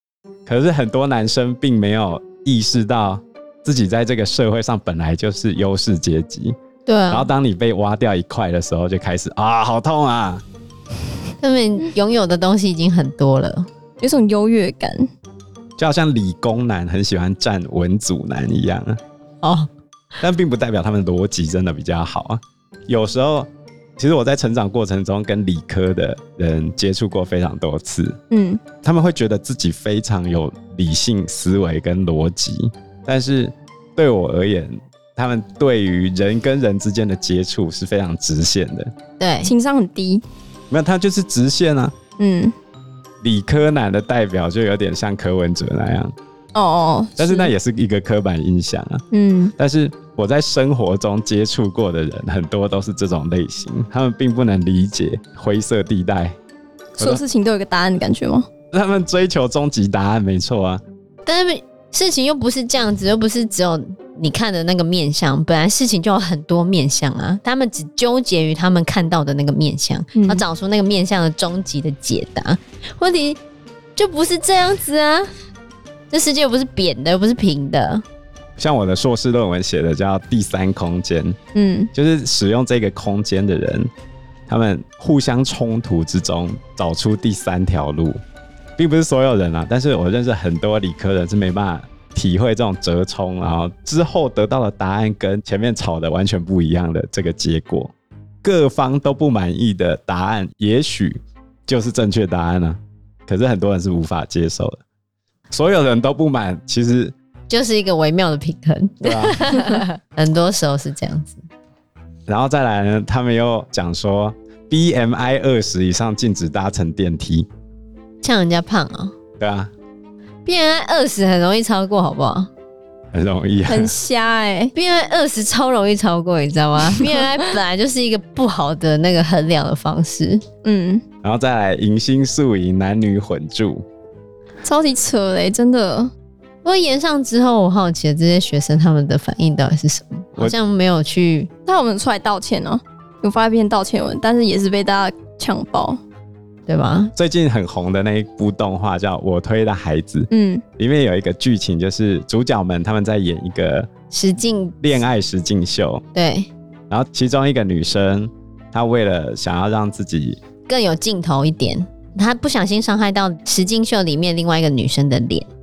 可是很多男生并没有意识到自己在这个社会上本来就是优势阶级。对然后啊，当你被挖掉一块的时候，就开始啊，好痛啊！他们拥有的东西已经很多了。有种优越感，就好像理工男很喜欢站文组男一样， 哦，但并不代表他们逻辑真的比较好啊。有时候，其实我在成长过程中跟理科的人接触过非常多次，嗯，他们会觉得自己非常有理性思维跟逻辑，但是对我而言，他们对于人跟人之间的接触是非常直线的，对，情商很低，没有，他就是直线啊。嗯，理科男的代表就有点像柯文哲那样，哦哦，但是那也是一个刻板印象啊。嗯，但是我在生活中接触过的人，很多都是这种类型，他们并不能理解灰色地带，所有事情都有一个答案的感觉吗？他们追求终极答案，没错啊。但是事情又不是这样子，又不是只有你看的那个面相，本来事情就有很多面相啊，他们只纠结于他们看到的那个面相，嗯要找出那个面相的终极的解答。问题就不是这样子啊，这世界又不是扁的，又不是平的，像我的硕士论文写的叫“第三空间”， 嗯就是使用这个空间的人，他们互相冲突之中找出第三条路，并不是所有人啊，但是我认识很多理科人是没办法体会这种折冲，然后之后得到的答案跟前面吵的完全不一样的这个结果，各方都不满意的答案，也许就是正确答案呢、啊可是很多人是无法接受的，所有人都不满，其实就是一个微妙的平衡，对啊吧、很多时候是这样子。然后再来呢，他们又讲说 BMI 二十以上禁止搭乘电梯，像人家胖哦、对啊， b m i 二十很容易超过，好不好很容易、啊。很瞎哎、 ？BMI 二十超容易超过，你知道吗？BMI 本来就是一个不好的那个衡量的方式，嗯， 然后再来迎新宿营，男女混住，超级扯嘞、真的。不过延上之后，我好奇了这些学生他们的反应到底是什么，我好像没有去。那我们出来道歉哦、有发一篇道歉文，但是也是被大家呛爆。对吧？最近很红的那一部动画叫《我推的孩子》，嗯里面有一个剧情，就是主角们他们在演一个实境恋爱实境秀，对然后其中一个女生，她为了想要让自己更有镜头一点，他不小心伤害到石境秀里面另外一个女生的脸，